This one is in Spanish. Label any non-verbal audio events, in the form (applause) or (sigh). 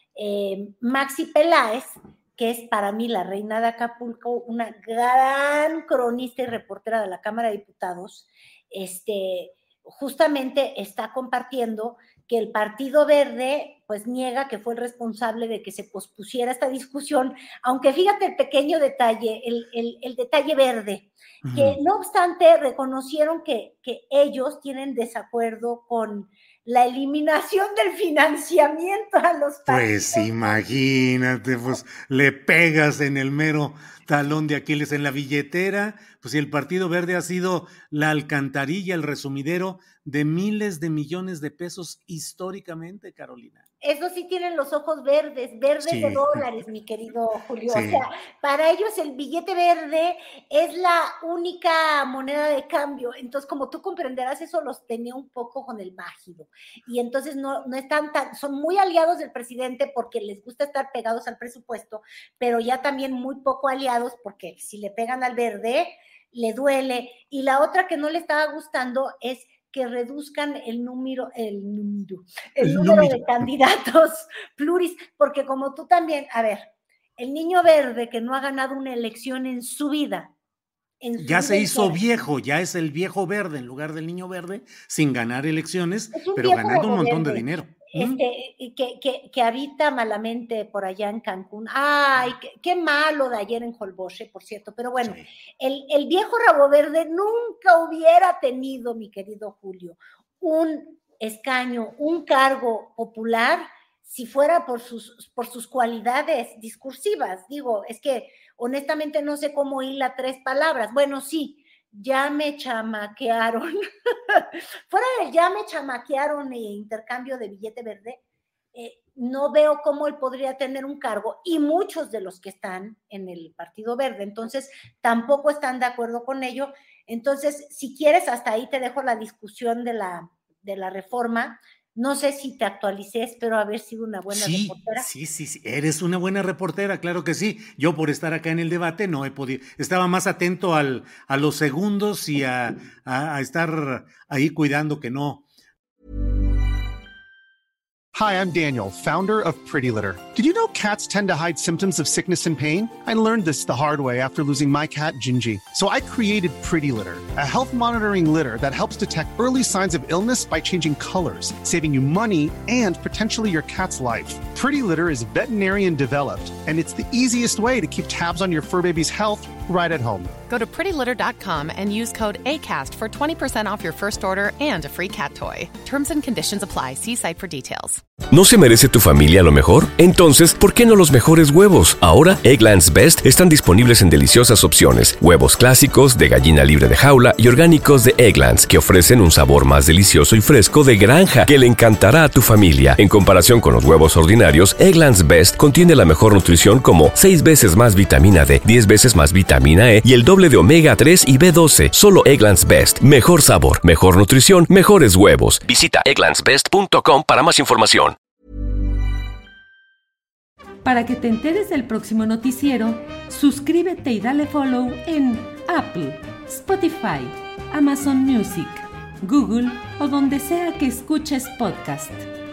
eh, Maxi Peláez, que es para mí la reina de Acapulco, una gran cronista y reportera de la Cámara de Diputados, este, justamente está compartiendo que el Partido Verde pues niega que fue el responsable de que se pospusiera esta discusión, aunque fíjate el pequeño detalle, el, el, el detalle verde, uh -huh. que no obstante reconocieron que, que ellos tienen desacuerdo con la eliminación del financiamiento a los partidos. Pues imagínate, pues le pegas en el mero talón de Aquiles en la billetera, pues si el Partido Verde ha sido la alcantarilla, el resumidero de miles de millones de pesos históricamente, Carolina. Eso sí tienen los ojos verdes, verdes sí. de dólares, mi querido Julio. Sí. O sea, para ellos el billete verde es la única moneda de cambio. Entonces, como tú comprenderás, eso los tenía un poco con el mágico. Y entonces no, no están tan, son muy aliados del presidente porque les gusta estar pegados al presupuesto, pero ya también muy poco aliados porque si le pegan al verde, le duele. Y la otra que no le estaba gustando es que reduzcan el número, el número, el, el número, número de candidatos (laughs) pluris, porque como tú también, a ver, el niño verde que no ha ganado una elección en su vida. En su ya se hizo viejo, ya es el viejo verde en lugar del niño verde, sin ganar elecciones, pero ganando un montón verde. de dinero. Este, que, que, que, habita malamente por allá en Cancún. Ay, qué, qué malo de ayer en Holboche, por cierto. Pero bueno, sí. el, el, viejo rabo verde nunca hubiera tenido, mi querido Julio, un escaño, un cargo popular si fuera por sus, por sus cualidades discursivas. Digo, es que honestamente no sé cómo hila tres palabras. Bueno, sí, ya me chamaquearon. (laughs) Fuera del ya me chamaquearon e intercambio de billete verde, eh, no veo cómo él podría tener un cargo y muchos de los que están en el Partido Verde, entonces tampoco están de acuerdo con ello. Entonces, si quieres, hasta ahí te dejo la discusión de la, de la reforma. No sé si te actualicé, espero haber sido una buena sí, reportera. Sí, sí, sí, eres una buena reportera, claro que sí. Yo por estar acá en el debate no he podido, estaba más atento al, a los segundos y a, a, a estar ahí cuidando que no, Hi, I'm Daniel, founder of Pretty Litter. Did you know cats tend to hide symptoms of sickness and pain? I learned this the hard way after losing my cat, Gingy. So I created Pretty Litter, a health monitoring litter that helps detect early signs of illness by changing colors, saving you money and potentially your cat's life. Pretty Litter is veterinarian developed, and it's the easiest way to keep tabs on your fur baby's health right at home. Go to prettylitter.com and use code ACAST for 20% off your first order and a free cat toy. Terms and conditions apply. See site for details. ¿No se merece tu familia lo mejor? Entonces, ¿por qué no los mejores huevos? Ahora, Egglands Best están disponibles en deliciosas opciones. Huevos clásicos, de gallina libre de jaula y orgánicos de Egglands, que ofrecen un sabor más delicioso y fresco de granja que le encantará a tu familia. En comparación con los huevos ordinarios, Egglands Best contiene la mejor nutrición como 6 veces más vitamina D, 10 veces más vitamina E y el doble de omega 3 y B12. Solo Egglands Best. Mejor sabor, mejor nutrición, mejores huevos. Visita egglandsbest.com para más información. Para que te enteres del próximo noticiero, suscríbete y dale follow en Apple, Spotify, Amazon Music, Google o donde sea que escuches podcast.